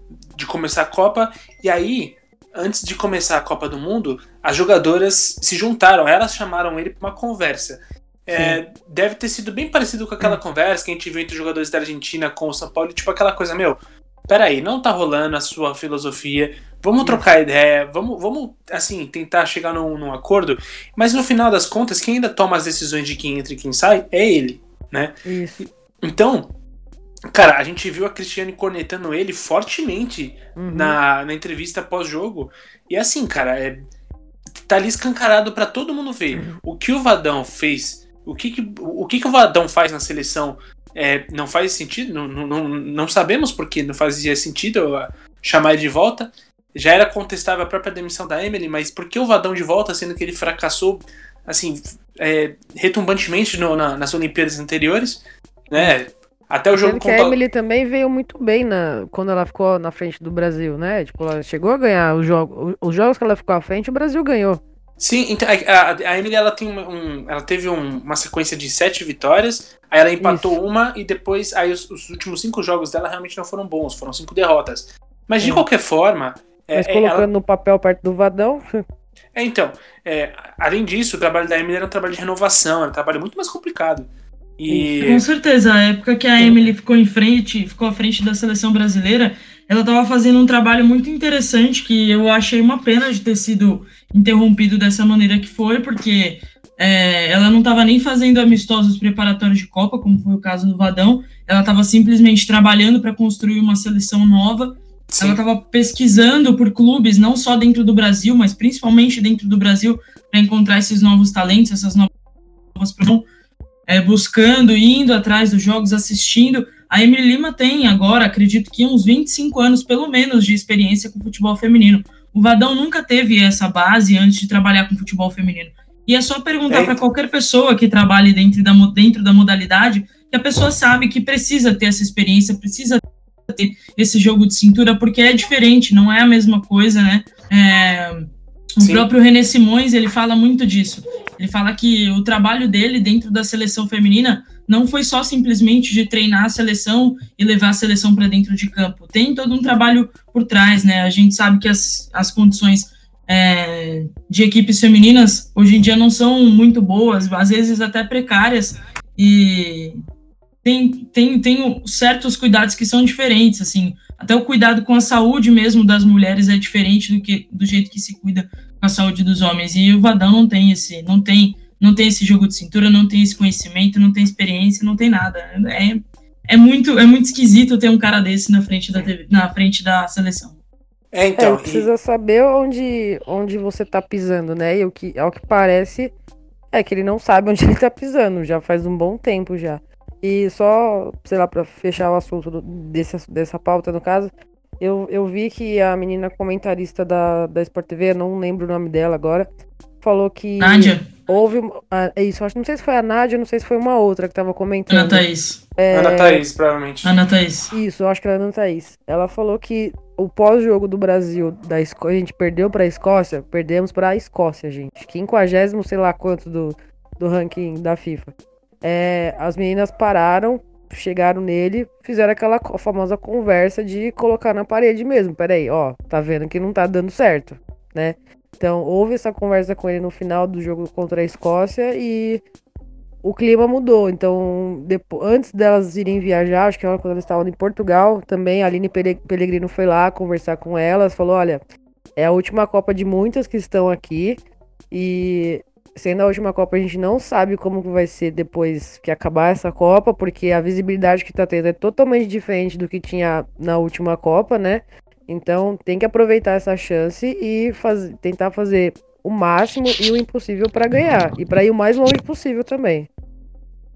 de começar a Copa, e aí, antes de começar a Copa do Mundo, as jogadoras se juntaram, elas chamaram ele para uma conversa. É, deve ter sido bem parecido com aquela hum. conversa que a gente viu entre os jogadores da Argentina com o São Paulo, tipo aquela coisa, meu, peraí, não tá rolando a sua filosofia, vamos trocar ideia, vamos, vamos assim, tentar chegar num, num, acordo, mas no final das contas, quem ainda toma as decisões de quem entra e quem sai é ele, né? Isso. Então, cara, a gente viu a Cristiane cornetando ele fortemente uhum. na, na entrevista pós-jogo, e assim, cara, é, tá ali escancarado para todo mundo ver. Uhum. O que o Vadão fez o que, que o, que, que o Vadão faz na seleção é, não faz sentido, não, não, não sabemos porque não fazia sentido chamar ele de volta. Já era contestável a própria demissão da Emily, mas por que o Vadão de volta, sendo que ele fracassou assim é, retumbantemente no, na, nas Olimpíadas anteriores, né? Até o jogo contra... que a Emily também veio muito bem na, quando ela ficou na frente do Brasil, né? Tipo, ela chegou a ganhar os jogos, os jogos que ela ficou à frente, o Brasil ganhou. Sim, então a, a Emily ela tem um, ela teve um, uma sequência de sete vitórias, aí ela empatou Isso. uma e depois aí os, os, últimos cinco jogos dela realmente não foram bons, foram cinco derrotas. Mas de qualquer forma, mas é, colocando ela... no papel perto do Vadão. É, então, é, além disso, o trabalho da Emily era um trabalho de renovação, era um trabalho muito mais complicado. E... Com certeza, a época que a Emily ficou em frente, ficou à frente da seleção brasileira, ela estava fazendo um trabalho muito interessante que eu achei uma pena de ter sido interrompido dessa maneira que foi, porque é, ela não estava nem fazendo amistosos preparatórios de Copa, como foi o caso do Vadão, ela estava simplesmente trabalhando para construir uma seleção nova. Sim. Ela estava pesquisando por clubes, não só dentro do Brasil, mas principalmente dentro do Brasil, para encontrar esses novos talentos, essas novas é, buscando, indo atrás dos jogos, assistindo. A Emily Lima tem agora, acredito que uns 25 anos, pelo menos, de experiência com futebol feminino. O Vadão nunca teve essa base antes de trabalhar com futebol feminino. E é só perguntar para qualquer pessoa que trabalhe dentro da, dentro da modalidade que a pessoa sabe que precisa ter essa experiência, precisa ter esse jogo de cintura, porque é diferente, não é a mesma coisa, né? É, o Sim. próprio René Simões, ele fala muito disso. Ele fala que o trabalho dele dentro da seleção feminina não foi só simplesmente de treinar a seleção e levar a seleção para dentro de campo. Tem todo um trabalho por trás, né? A gente sabe que as, as condições é, de equipes femininas hoje em dia não são muito boas, às vezes até precárias, e tem, tem, tem certos cuidados que são diferentes, assim, até o cuidado com a saúde mesmo das mulheres é diferente do que do jeito que se cuida com a saúde dos homens. E o Vadão não tem esse, não tem não tem esse jogo de cintura, não tem esse conhecimento, não tem experiência, não tem nada. É, é muito é muito esquisito ter um cara desse na frente da TV, na frente da seleção. É, então, é, precisa e... saber onde onde você tá pisando, né? E o que ao que parece é que ele não sabe onde ele tá pisando, já faz um bom tempo já. E só, sei lá, para fechar o assunto desse, dessa pauta, no caso, eu, eu vi que a menina comentarista da, da Sport TV, não lembro o nome dela agora, falou que. Nádia. Houve. É isso, acho não sei se foi a Nádia, não sei se foi uma outra que tava comentando. Ana Thaís. É... Ana Thaís, provavelmente. Ana Thaís. Isso, eu acho que era Ana Thaís. Ela falou que o pós-jogo do Brasil, da Esco... a gente perdeu pra Escócia, perdemos pra Escócia, gente. Quinquagésimo, sei lá quanto do, do ranking da FIFA. É, as meninas pararam chegaram nele, fizeram aquela famosa conversa de colocar na parede mesmo. Peraí, ó, tá vendo que não tá dando certo, né? Então, houve essa conversa com ele no final do jogo contra a Escócia e o clima mudou. Então, depo- antes delas irem viajar, acho que era quando elas estavam em Portugal, também a Aline Pellegrino foi lá conversar com elas, falou: olha, é a última Copa de muitas que estão aqui. E sendo a última Copa, a gente não sabe como vai ser depois que acabar essa Copa, porque a visibilidade que tá tendo é totalmente diferente do que tinha na última Copa, né? Então tem que aproveitar essa chance e faz- tentar fazer o máximo e o impossível para ganhar. E para ir o mais longe possível também.